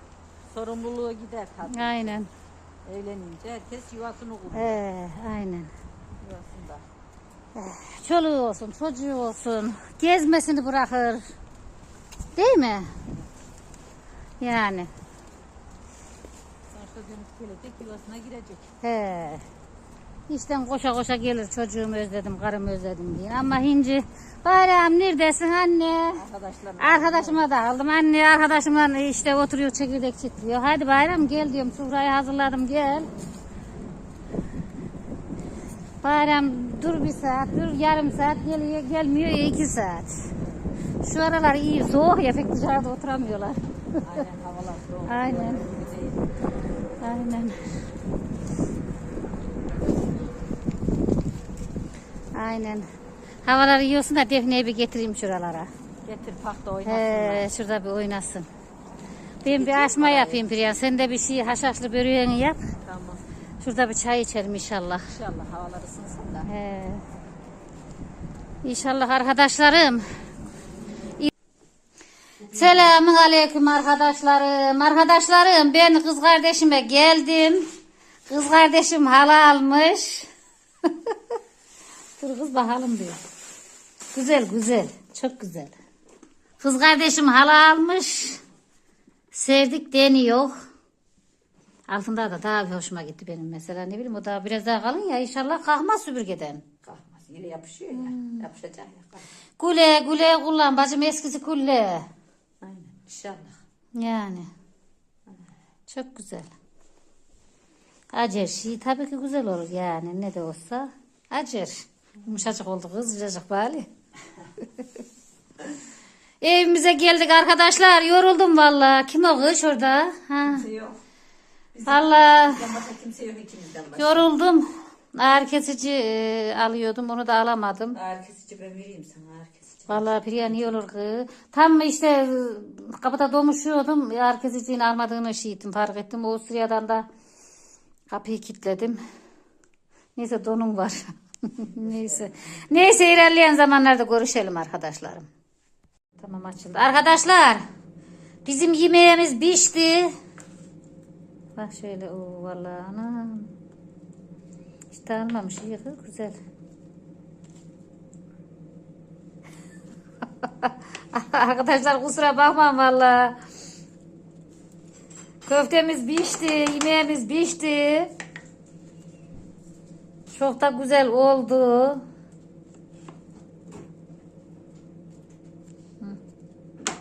Sorumluluğu gider tabii. Aynen. Evlenince herkes yuvasını kurur. Ee, aynen. Yuvasında. Çoluğu olsun, çocuğu olsun. Gezmesini bırakır. Değil mi? Yani. Sonuçta dönüp gelecek yuvasına girecek. He. İşten koşa koşa gelir çocuğumu özledim, karımı özledim diye. Ama hinci bayram neredesin anne? Arkadaşlarım. Arkadaşıma da aldım. Anne arkadaşımla işte oturuyor çekirdek çitliyor. Hadi bayram gel diyorum. Sufrayı hazırladım gel. Bayram dur bir saat, dur yarım saat geliyor, gelmiyor ya iki saat. Şu aralar iyi, soğuk ya pek dışarıda oturamıyorlar. Aynen havalar soğuk. Aynen. Değil. Aynen. Aynen. Havalar iyi olsun da Defne'yi bir getireyim şuralara. Getir parkta oynasınlar. He, şurada bir oynasın. Ben bir açma yapayım Priyan. Sen de bir şey haşhaşlı böreğini yap. Tamam. Şurada bir çay içelim inşallah. İnşallah havalar ısınsın da. He. İnşallah arkadaşlarım. Selamun aleyküm arkadaşlarım. Arkadaşlarım ben kız kardeşime geldim. Kız kardeşim hala almış. Dur kız bakalım diyor. Güzel güzel. Çok güzel. Kız kardeşim hala almış. Sevdik deniyor. Altında da daha bir hoşuma gitti benim mesela. Ne bileyim o daha biraz daha kalın ya inşallah kalkmaz süpürgeden. Kalkmaz. Yine yapışıyor ya. Yapışacak ya. Kalk. Güle güle kullan bacım eskisi güle. Aynen. İnşallah. Yani. Çok güzel. Acer şey tabii ki güzel olur yani ne de olsa. Acer. Yumuşacık oldu kız sıcacık bari. Evimize geldik arkadaşlar. Yoruldum valla. Kim o kız orada? Ha. Kimse yok. Valla kimse yok ikimizden başka. yoruldum. Ağrı kesici e, alıyordum. Onu da alamadım. Ağır kesici ben vereyim sana ağır kesici. Vallahi Priya iyi olur ki. Tam işte e, kapıda domuşuyordum. Herkes için almadığını şeydim fark ettim. O sıradan da kapıyı kilitledim. Neyse donum var. Neyse. Neyse ilerleyen zamanlarda görüşelim arkadaşlarım. Tamam açıldı. Arkadaşlar bizim yemeğimiz pişti. Bak şöyle o vallahi anam. İşte almamış iyi güzel. Arkadaşlar kusura bakmayın valla. Köftemiz pişti, yemeğimiz pişti. Çok da güzel oldu.